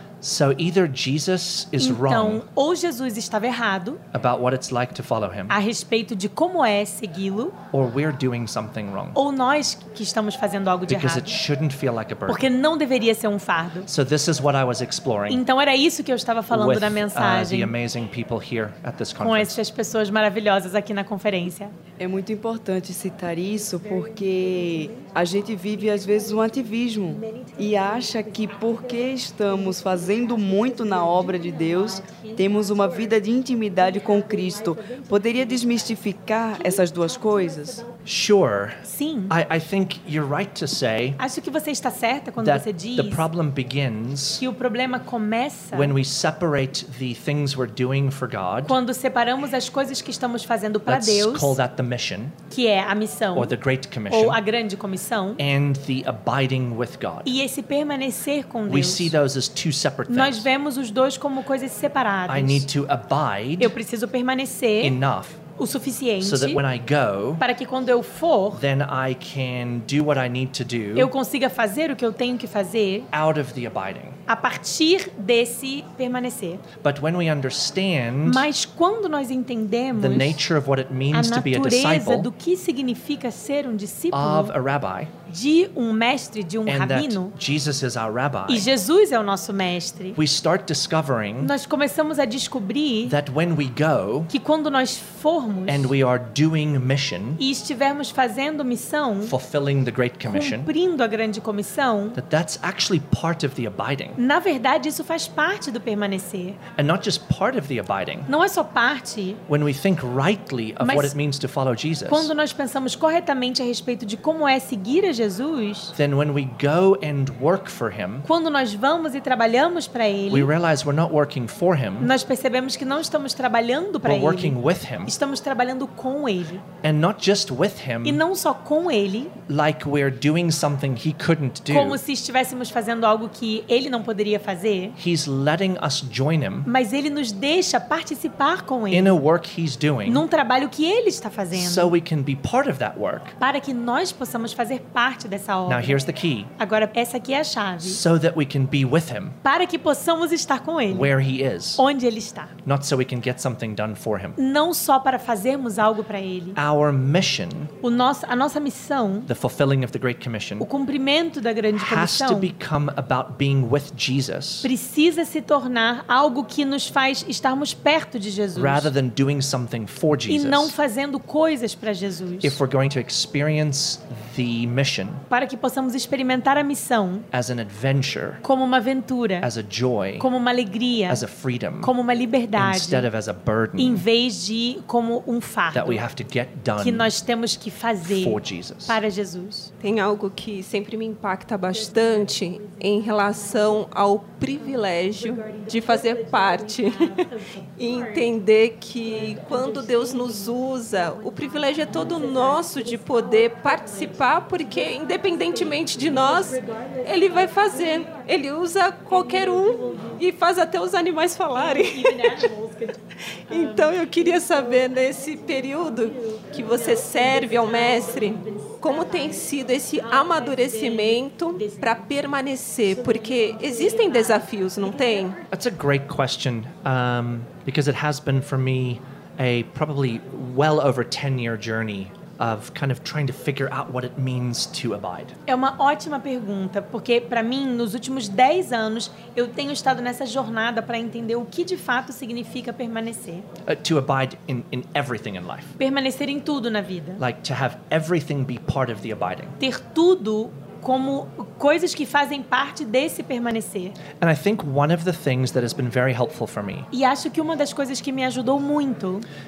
So either Jesus is wrong Então, ou Jesus estava errado about what it's like to follow him, a respeito de como é segui-lo, or we're doing something wrong ou nós que estamos fazendo algo de because errado, it shouldn't feel like a burden. porque não deveria ser um fardo. So this is what I was exploring Então era isso que eu estava falando with na uh, the mensagem amazing people here at this com conference. essas pessoas maravilhosas aqui na conferência. É muito importante citar isso porque a gente vive às vezes um ativismo e acha que porque estamos fazendo muito na obra de Deus, temos uma vida de intimidade com Cristo. Poderia desmistificar essas duas coisas? Sure. Sim. I, I think you're right to say Acho que você está certa quando that você diz the problem begins que o problema começa when we separate the things we're doing for God. quando separamos as coisas que estamos fazendo para Let's Deus, call that the mission que é a missão or the Great Commission ou a grande comissão, and the abiding with God. e esse permanecer com We Deus. see those as two separate Nós things. vemos os dois como coisas separadas. I need to abide Eu preciso permanecer enough o suficiente so that when I go, para que quando eu for, then I can do what I need to eu do consiga fazer o que eu tenho que fazer out of the abiding. a partir desse permanecer. But when we understand Mas quando nós entendemos the nature of what it a means to be a natureza do disciple que significa ser um of discípulo a rabbi, de um mestre, de um and rabino, that Jesus is our rabbi, e Jesus é o nosso mestre, we start discovering nós começamos a descobrir that when we go que quando nós formos and we are doing mission, e estivermos fazendo missão, fulfilling the Great Commission, cumprindo a grande comissão, that that's actually part of the abiding. na verdade isso faz parte do permanecer. And not just part of the abiding. Não é só parte. When we think rightly of Mas what it means to follow Jesus, Quando nós pensamos corretamente a respeito de como é seguir a Jesus, then when we go and work for him, quando nós vamos e trabalhamos para we Ele, realize we're not working for him, nós percebemos que não estamos trabalhando para we're Ele, working with him. estamos trabalhando com Ele. And not just with E him, não só com Ele, like we're doing something he couldn't como do. se estivéssemos fazendo algo que Ele não poderia fazer, He's letting us join him mas Ele nos deixa participar com in Ele, a work he's doing num trabalho que Ele está so fazendo, we can be part of that work. para que nós possamos fazer parte dessa Now, obra. here's the key Agora, essa aqui é a chave. so that we can be with him Para que possamos estar com Ele, where he is, onde Ele está. not so we can get something done for him. não só para fazermos algo para Ele. Our mission, O nosso, a nossa missão, the fulfilling of the Great o Commission, cumprimento da grande has to comissão, become about being with Jesus precisa se tornar algo que nos faz estarmos perto de Jesus rather than doing something for e não Jesus. fazendo coisas para Jesus, If we're going to experience the mission para que possamos experimentar a missão as an adventure, como uma aventura, as a joy, como uma alegria, as a freedom, como uma liberdade, instead of as a em burden vez de como um fardo that we have to get que done nós temos que fazer for Jesus. para Jesus. Tem algo que sempre me impacta bastante em relação ao privilégio de fazer parte e entender que quando Deus nos usa, o privilégio é todo nosso de poder participar, porque independentemente de nós, Ele vai fazer. Ele usa qualquer um e faz até os animais falarem. Então eu queria saber nesse período que você serve ao mestre, como tem sido esse amadurecimento para permanecer, porque existem desafios, não tem? That's a great question um, because it has been for me a probably well over 10 year journey of kind of trying to figure out what it means to abide. É uma ótima pergunta, porque para mim, nos últimos 10 anos, eu tenho estado nessa jornada para entender o que de fato significa permanecer. Uh, to abide in, in everything in life. Permanecer em tudo na vida. Like to have everything be part of the abiding. Ter tudo como coisas que fazem parte desse permanecer. And I think one of the things that has been very helpful for me E acho que uma das coisas que me ajudou muito